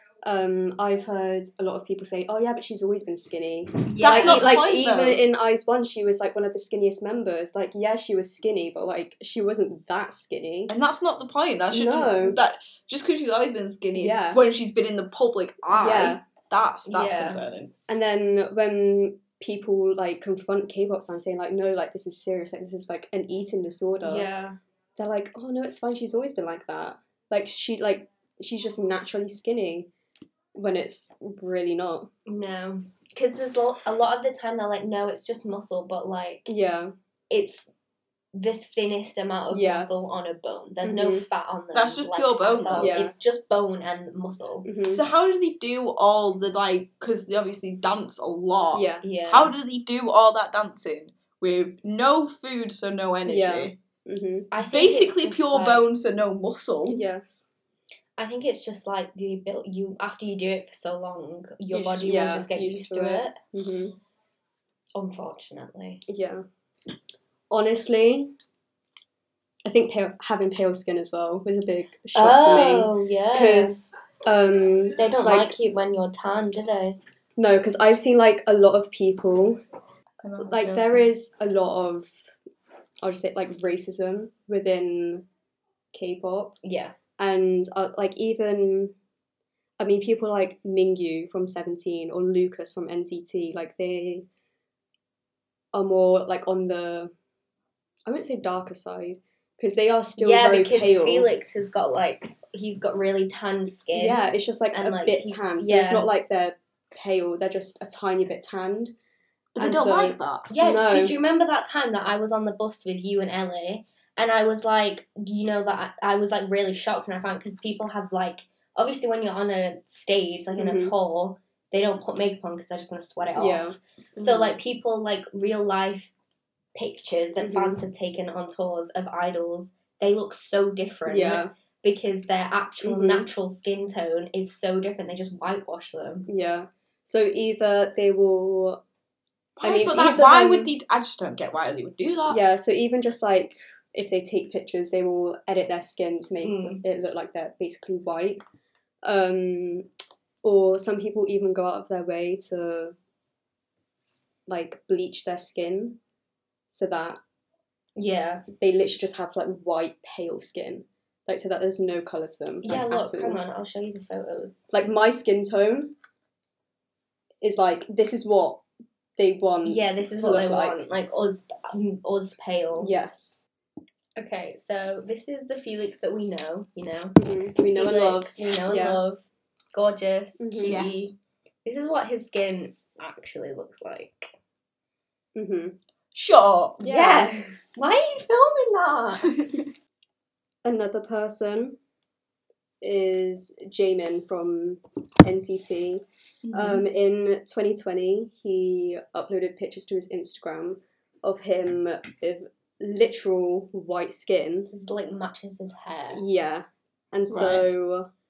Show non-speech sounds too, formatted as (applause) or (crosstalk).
um I've heard a lot of people say, oh yeah, but she's always been skinny. Yeah, like, not e- the like point, even though. in Eyes One, she was like one of the skinniest members. Like yeah, she was skinny, but like she wasn't that skinny. And that's not the point. That shouldn't. No. That just because she's always been skinny. Yeah. When she's been in the public eye. yeah. That's that's Yeah. concerning. And then when people like confront K-pop fans saying like, no, like this is serious, like this is like an eating disorder. yeah. They're like, oh no, it's fine. She's always been like that. Like she like she's just naturally skinny, when it's really not. No, because there's lo- a lot of the time they're like, no, it's just muscle, but like Yeah. it's the thinnest amount of Yes. muscle on a bone. There's no Mhm. fat on them. That's just like, pure bone, at all. though. Yeah. It's just bone and muscle. Mhm. So how do they do all the like? Because they obviously dance a lot. yes. Yeah. How do they do all that dancing with no food, so no energy? Yeah. Mhm. I think it's Basically just, pure like- bone, so no muscle. Yes. I think it's just like the built you after you do it for so long, your You just- body yeah, will just get used used, to to it. it. Mhm. Unfortunately, Yeah. Honestly, I think pale, having pale skin as well was a big shock for me Oh, yeah, because um they don't like- like, you when you're tan, do they? no because I've seen like a lot of people like there is a lot of I'll just say like racism within K-pop Yeah, and uh, like even I mean people like Mingyu from Seventeen or Lucas from NCT like they are more like on the I wouldn't say darker side because they are still yeah, very because pale. Felix has got like he's got really tan skin. yeah, it's just like and, a like, bit he- tan. So it's yeah. not like they're pale; they're just a tiny bit tanned. But they and don't so- like that. Yeah, No. because you remember that time that I was on the bus with you and Ellie, and I was like, do you know that I, I was like really shocked when I found because people have like obviously when you're on a stage like in Mhm. a tour they don't put makeup on because they're just gonna sweat it Yeah. off. So Mhm. like people like real life pictures that Mhm. fans have taken on tours of idols, they look so different. Yeah, Because their actual Mhm. natural skin tone is so different, they just whitewash them. yeah. So either they will, I Why, mean, but that, even why when- would they? I just don't get why they would do (laughs) that. yeah. So even just like if they take pictures, they will edit their skin to make Mm. it look like they're basically white. Um, or some people even go out of their way to like bleach their skin so that Yeah. they literally just have like white pale skin like so that there's no color to them Yeah, like, look, at all. hang on, I'll show you the photos. like my skin tone is like this is what they want Yeah, this is to what look they like. want. Like us, um, us pale. yes Okay, so this is the Felix that we know. You know, we know and love Felix, We know and Yes. love. Gorgeous, Mhm. cutie. Yes. This is what his skin actually looks like. hmm Sure. Yeah. Why are you filming that? (laughs) another person is Jamin from NCT (laughs) Mm-hmm. Um, in 2020, he uploaded pictures to his Instagram of him with literal white skin. this like matches his hair. Yeah, and so